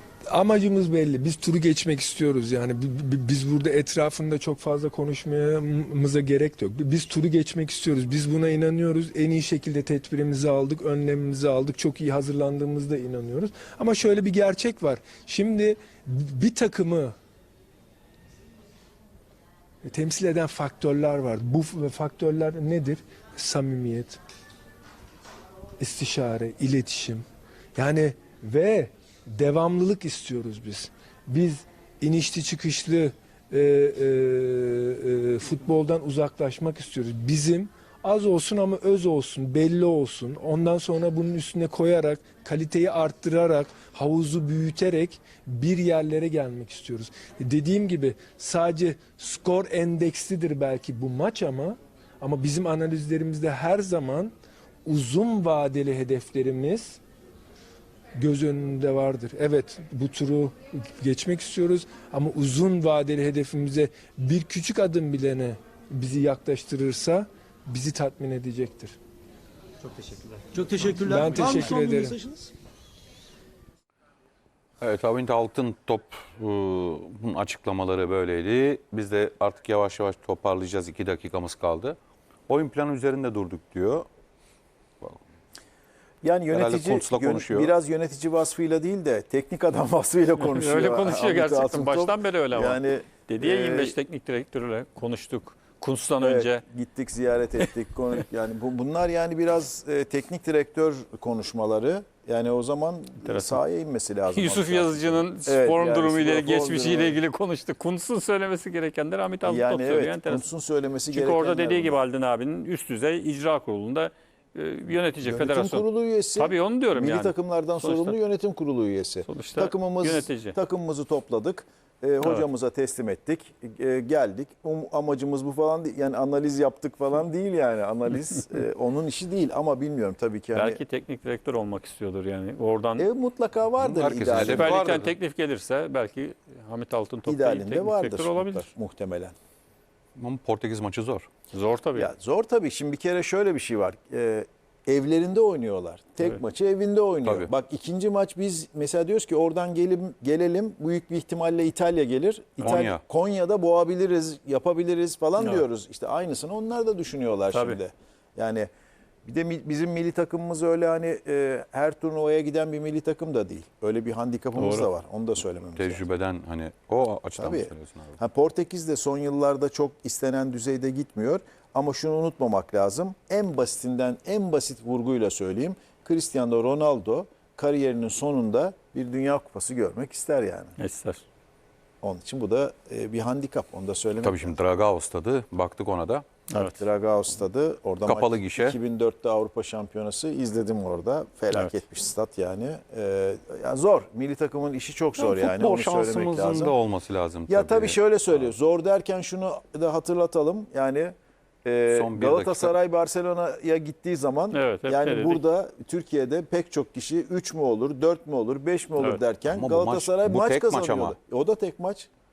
Amacımız belli. Biz turu geçmek istiyoruz. Yani bi- bi- biz burada etrafında çok fazla konuşmamıza gerek yok. Biz turu geçmek istiyoruz. Biz buna inanıyoruz. En iyi şekilde tedbirimizi aldık, önlemimizi aldık. Çok iyi hazırlandığımızda inanıyoruz. Ama şöyle bir gerçek var. Şimdi bir takımı temsil eden faktörler var. Bu faktörler nedir? Samimiyet, istişare, iletişim. Yani ve devamlılık istiyoruz biz. Biz inişli çıkışlı e, e, e, futboldan uzaklaşmak istiyoruz. Bizim az olsun ama öz olsun, belli olsun. Ondan sonra bunun üstüne koyarak, kaliteyi arttırarak, havuzu büyüterek bir yerlere gelmek istiyoruz. Dediğim gibi sadece skor endekslidir belki bu maç ama ama bizim analizlerimizde her zaman uzun vadeli hedeflerimiz göz önünde vardır. Evet bu turu geçmek istiyoruz ama uzun vadeli hedefimize bir küçük adım bile ne bizi yaklaştırırsa bizi tatmin edecektir. Çok teşekkürler. Çok teşekkürler. Ben teşekkür ederim. mesajınız? Evet Avint Altın Top'un açıklamaları böyleydi. Biz de artık yavaş yavaş toparlayacağız. İki dakikamız kaldı. Oyun planı üzerinde durduk diyor. Yani yönetici yön- konuşuyor. biraz yönetici vasfıyla değil de teknik adam vasfıyla konuşuyor. öyle konuşuyor Ahmet gerçekten. Altıntop. Baştan beri öyle ama. Yani Dedi ya e, 25 teknik direktörüyle konuştuk. Kuntz'tan evet, önce. gittik ziyaret ettik. yani bu, bunlar yani biraz e, teknik direktör konuşmaları. Yani o zaman Enteresan. sahaya inmesi lazım. Yusuf Yazıcı'nın. Evet, form yani durumuyla, spor- form geçmişiyle durumu. ilgili konuştuk. Kuntz'un söylemesi gerekenleri Hamit Altıntop Yani söylüyor. evet. Kuntz'un söylemesi Çünkü gerekenler orada dediği gibi. Haldun abinin üst düzey icra kurulunda e, yönetici, Yönetim federasyon. kurulu üyesi. Tabii onu diyorum Milli yani. takımlardan Sonuçta- sorumlu yönetim kurulu üyesi. Sonuçta Takımımız yönetici. takımımızı topladık. e, hocamıza teslim ettik. e, geldik. Um- amacımız bu falan değil. Yani analiz yaptık falan değil yani. Analiz e, onun işi değil ama bilmiyorum tabii ki. Yani, Belki teknik direktör olmak istiyordur yani. Oradan e, mutlaka vardır Herkesin idealinde. Süper Lig'den teklif gelirse belki Hamit iyi İdealinde teknik vardır direktör olabilir. muhtemelen. Ama Portekiz maçı zor. Zor tabii. Ya zor tabii. Şimdi bir kere şöyle bir şey var. Ee, evlerinde oynuyorlar. Tek Evet. maçı evinde oynuyor. Tabii. Bak ikinci maç biz mesela diyoruz ki oradan gelim, gelelim. Büyük bir ihtimalle İtalya gelir. İtalya, Konya. Konya'da boğabiliriz, yapabiliriz falan Evet. diyoruz. İşte aynısını onlar da düşünüyorlar Tabii. şimdi. Yani bir de bizim milli takımımız öyle hani e, her turnuvaya giden bir milli takım da değil. Öyle bir handikapımız Doğru. da var. Onu da söylememiz lazım. Tecrübeden hani o açıdan Tabii. söylüyorsun abi? Ha, Portekiz de son yıllarda çok istenen düzeyde gitmiyor. Ama şunu unutmamak lazım. En basitinden en basit vurguyla söyleyeyim. Cristiano Ronaldo kariyerinin sonunda bir dünya kupası görmek ister yani. İster. Onun için bu da e, bir handikap. Onu da söylemek Tabii şimdi Dragao stadı baktık ona da. Evet. Dragao stadı orada Kapalı gişe. 2004'te Avrupa Şampiyonası izledim orada. Felaket Evet. bir stat yani. Ee, ya zor. Milli takımın işi çok zor yani. Futbol Onu şansımızın lazım. da olması lazım. Ya tabii şöyle söylüyor. Zor derken şunu da hatırlatalım. Yani e, Galatasaray Barcelona'ya gittiği zaman Evet, yani burada Türkiye'de pek çok kişi 3 mü olur, 4 mü olur, 5 mi olur Evet. derken Ama bu Galatasaray maç- bu maç, tek maç ama. O da tek maç.